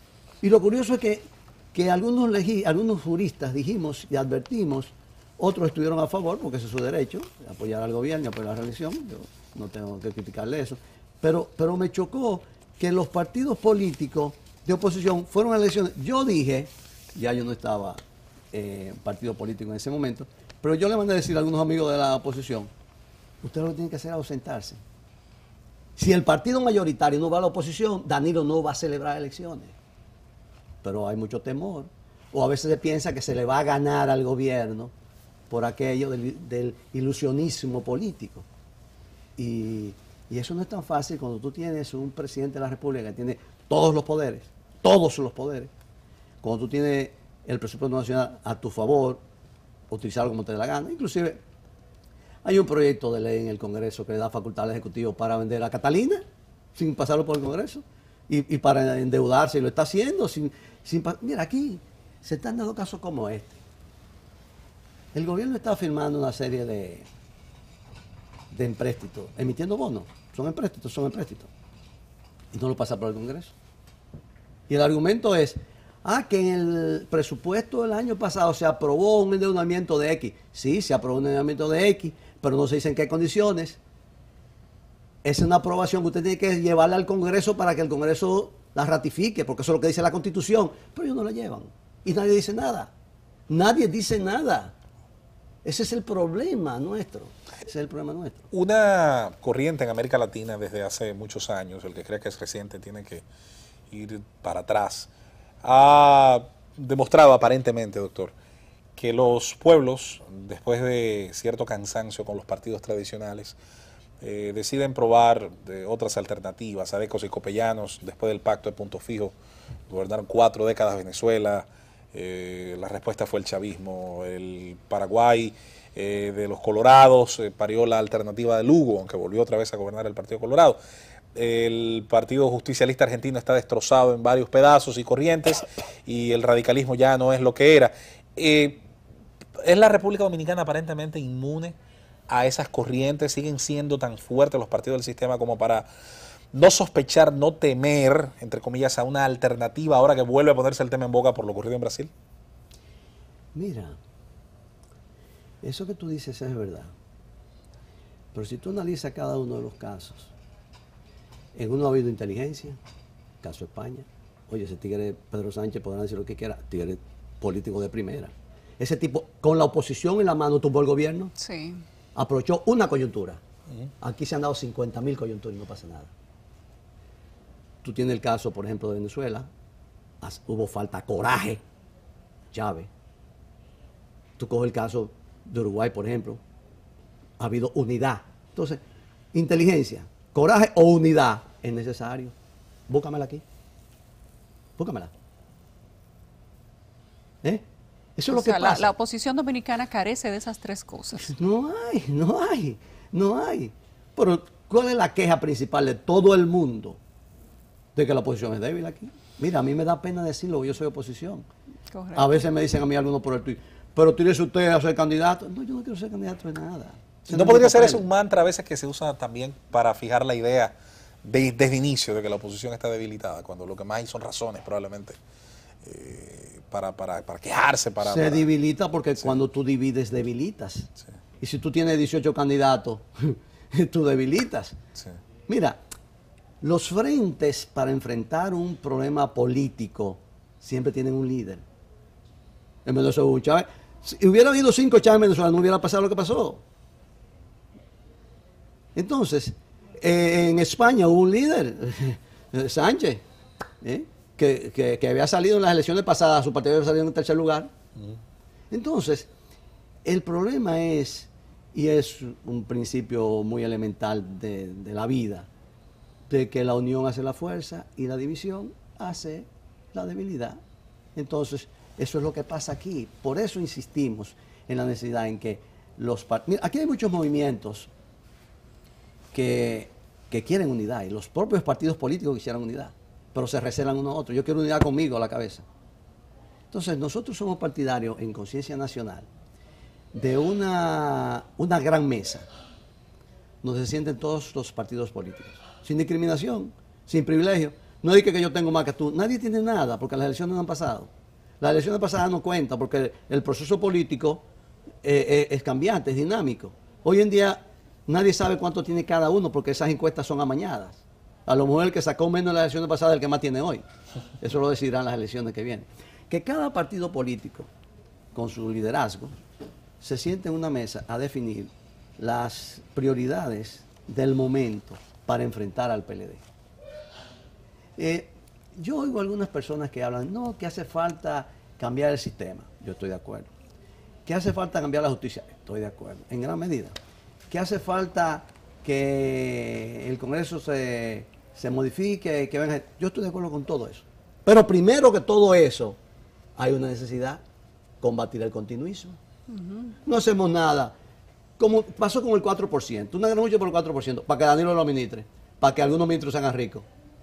Y lo curioso es que, que algunos, algunos juristas dijimos y advertimos, otros estuvieron a favor, porque ese es su derecho, apoyar al gobierno apoyar la reelección, yo no tengo que criticarle eso, pero, pero me chocó que los partidos políticos de oposición fueron a elecciones. Yo dije, ya yo no estaba en eh, partido político en ese momento, pero yo le mandé a decir a algunos amigos de la oposición, usted lo que tiene que hacer es ausentarse. Si el partido mayoritario no va a la oposición, Danilo no va a celebrar elecciones. Pero hay mucho temor. O a veces se piensa que se le va a ganar al gobierno por aquello del, del ilusionismo político. Y y eso no es tan fácil cuando tú tienes un presidente de la República que tiene todos los poderes, todos los poderes. Cuando tú tienes el presupuesto nacional a tu favor, utilizarlo como te dé la gana. Inclusive hay un proyecto de ley en el Congreso que le da facultad al Ejecutivo para vender a Catalina sin pasarlo por el Congreso y, para endeudarse y lo está haciendo sin, mira aquí se están dando casos como este. El gobierno está firmando una serie de, de empréstitos, emitiendo bonos. Son empréstitos, son empréstitos. Y no lo pasa por el Congreso. Y el argumento es, ah, que en el presupuesto del año pasado se aprobó un endeudamiento de X. Sí, se aprobó un endeudamiento de X, pero no se dice en qué condiciones. Es una aprobación que usted tiene que llevarla al Congreso para que el Congreso la ratifique, porque eso es lo que dice la Constitución. Pero ellos no la llevan. Y nadie dice nada. Nadie dice nada. Ese es el problema nuestro. Ese es el problema nuestro. Una corriente en América Latina desde hace muchos años, el que cree que es reciente tiene que ir para atrás, ha demostrado aparentemente, doctor, que los pueblos, después de cierto cansancio con los partidos tradicionales, eh, deciden probar otras alternativas. Adecos y copellanos, después del pacto de punto fijo, gobernaron cuatro décadas Venezuela, eh, la respuesta fue el chavismo. El Paraguay eh, de los Colorados eh, parió la alternativa de Lugo, aunque volvió otra vez a gobernar el Partido Colorado. El Partido Justicialista Argentino está destrozado en varios pedazos y corrientes y el radicalismo ya no es lo que era. ¿Es la República Dominicana aparentemente inmune a esas corrientes? ¿Siguen siendo tan fuertes los partidos del sistema como para no sospechar, no temer, entre comillas, a una alternativa ahora que vuelve a ponerse el tema en boca por lo ocurrido en Brasil? Mira, eso que tú dices es verdad. Pero si tú analizas cada uno de los casos, en uno ha habido inteligencia, caso España. Oye, ese tigre Pedro Sánchez podrá decir lo que quiera, tigre político de primera. Ese tipo, con la oposición en la mano, tuvo el gobierno. Sí. Aprovechó una coyuntura. Aquí se han dado 50 mil coyunturas y no pasa nada. Tú tienes el caso, por ejemplo, de Venezuela, hubo falta coraje, Chávez. Tú coges el caso de Uruguay, por ejemplo, ha habido unidad. Entonces, inteligencia, coraje o unidad es necesario. Búscamela aquí. Búscamela. ¿Eh? Eso es lo que pasa. La, oposición dominicana carece de esas tres cosas. No hay, no hay, no hay. Pero, ¿cuál es la queja principal de todo el mundo? De que la oposición es débil aquí. Mira, a mí me da pena decirlo, yo soy oposición. A veces me dicen a mí algunos por el tuit, pero tienes usted a ser candidato. No, yo no quiero ser candidato de nada. ¿No podría ser eso un mantra a veces que se usa también para fijar la idea desde el inicio de que la oposición está debilitada, cuando lo que más hay son razones probablemente eh, para, para, para, quejarse? Para, se debilita porque cuando tú divides, debilitas. Y si tú tienes 18 candidatos, tú debilitas. Mira, los frentes para enfrentar un problema político siempre tienen un líder. En Venezuela un Chávez. Si hubiera habido cinco Chávez en Venezuela, no hubiera pasado lo que pasó. Entonces, eh, en España hubo un líder, Sánchez. ¿eh? que, que- que había salido en las elecciones pasadas, su partido había salido en tercer lugar. Entonces, el problema es, y es un principio muy elemental de, de la vida, de que la unión hace la fuerza y la división hace la debilidad. Entonces, eso es lo que pasa aquí. Por eso insistimos en la necesidad en que los par- Mira, aquí hay muchos movimientos que, que quieren unidad y los propios partidos políticos quisieran unidad, pero se recelan uno a otro. Yo quiero unidad conmigo a la cabeza. Entonces, nosotros somos partidarios en Conciencia Nacional de una, una gran mesa donde se sienten todos los partidos políticos, sin discriminación, sin privilegio. No diga que yo tengo más que tú. Nadie tiene nada porque las elecciones no han pasado. Las elecciones pasadas no cuentan porque el proceso político eh, eh, es cambiante, es dinámico. Hoy en día nadie sabe cuánto tiene cada uno porque esas encuestas son amañadas. A lo mejor el que sacó menos en las elecciones pasadas es el que más tiene hoy. Eso lo decidirán las elecciones que vienen. Que cada partido político, con su liderazgo, se siente en una mesa a definir las prioridades del momento para enfrentar al PLD. Eh, yo oigo algunas personas que hablan, no, que hace falta cambiar el sistema. Yo estoy de acuerdo. Que hace falta cambiar la justicia. Estoy de acuerdo, en gran medida. Que hace falta que el Congreso se, se modifique, que venga. Yo estoy de acuerdo con todo eso. Pero primero que todo eso, hay una necesidad, combatir el continuismo. No hacemos nada. Como pasó con el 4%, una gran lucha por el 4%, para que Danilo lo administre, para que algunos ministros se hagan ricos,